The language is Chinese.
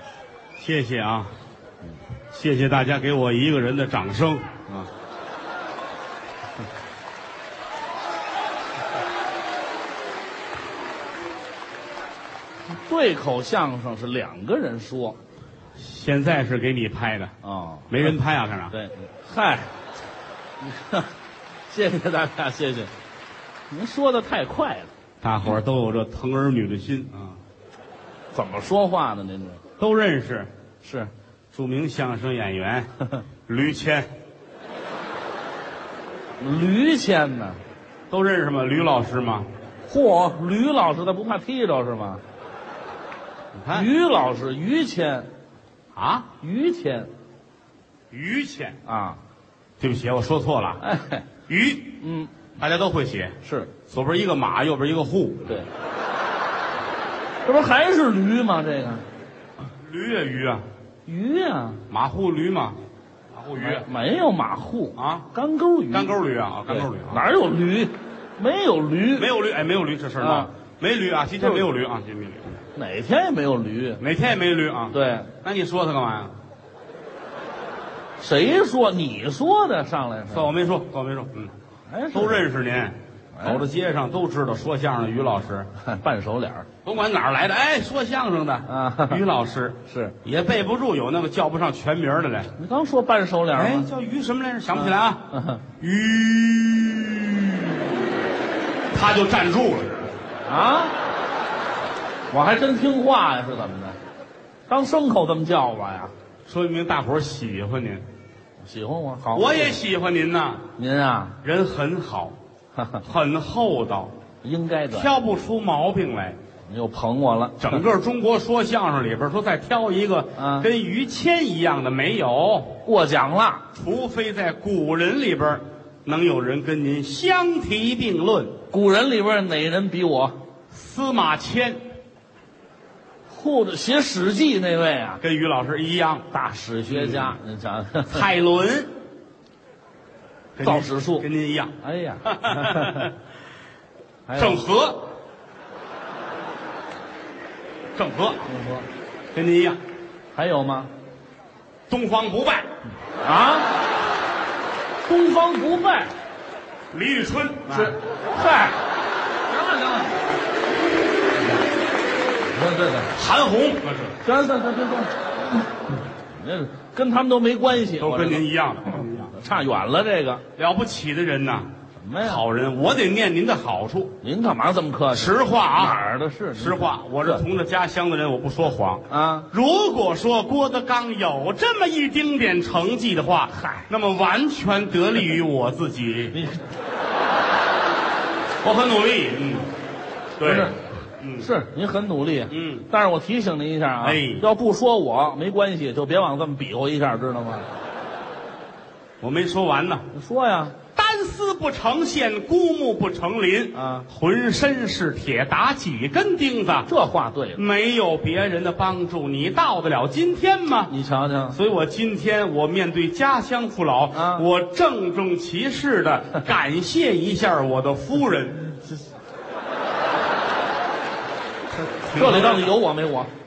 谢谢啊，谢谢大家给我一个人的掌声啊！对口相声是两个人说现在是给你拍的，啊，没人拍啊，干啥？对，嗨， 谢谢大家，谢谢，您说的太快了，大伙儿都有这疼儿女的心啊，怎么说话呢？您这都认识是， 著名相声演员 吕谦，驴谦呢？都认识吗？吕老师吗？嚯，吕老师他不怕踢着是吗？你看于老师，于谦，啊，于谦于谦，啊，对不起，我说错了，哎，于，嗯，大家都会写，是左边一个马，右边一个户，对，这不还是驴吗？这个驴呀驴啊，鱼啊，马户驴嘛，马户驴没有马户啊，干沟鱼，干沟驴啊，啊干沟驴对啊，哪有驴？没有 驴，没有驴，哎，没有驴这事儿闹啊，没驴啊，今天没有驴啊，今天没有驴，哪天也没有驴。哪天也没驴啊，对，那你说他干嘛呀？谁说你说的上来是？算我没说，算我没说，嗯，哎，都认识您，哎走到街上都知道说相声的于老师，识， 半熟脸儿甭管哪儿来的，哎，说相声的啊。 于老师是，也背不住，有那么叫不上全名儿的来，你刚说半熟脸儿哎，吗？叫于什么来着？想不起来啊， 啊于，他就站住了。啊我还真听话呀，是怎么的？当牲口这么叫我呀？说明大伙儿喜欢您，喜欢我好，我也喜欢您呐。您啊， 人很好，哈哈，很厚道，应该的，挑不出毛病来。你又捧我了，整 个中国说相声里边说再挑一个嗯跟于谦一样的没有，过奖了，除非在古人里边能有人跟您相提并论。古人里边哪人比我？司马迁或者写《史记》那位啊，跟于老师一样，大史学家，嗯您想 想，蔡伦跟您造史术跟您一 样，哎呀，还有郑和，郑和你说跟您一样，还有吗？东方不败。啊，东方不败李宇春是，啊嗨，行了行了，对对对，韩红，那是行了行了，别动，那是跟他们都没关系，都我跟这您一样的，差远了，这个了不起的人呐，什么哎呀？，好人，我得念您的好处。您干嘛这么客气？实话哪啊，儿的是实话，我是同着家乡的人，我不说谎。啊？如果说郭德纲有这么一丁点成绩的话，嗨，那么完全得力于我自己， 你我很努力，嗯，不对是，嗯，是您很努力，嗯，但是我提醒您一下啊，哎要不说我没关系，就别往这么比划一下，知道吗？我没说完呢，你说呀，单丝不成线，孤木不成林啊浑身是铁，打几根钉子，这话对了，没有别人的帮助，你到得了今天吗？你瞧瞧，所以我今天我面对家乡父老，啊我郑重其事的感谢一下我的夫人。 这里到底有我没我？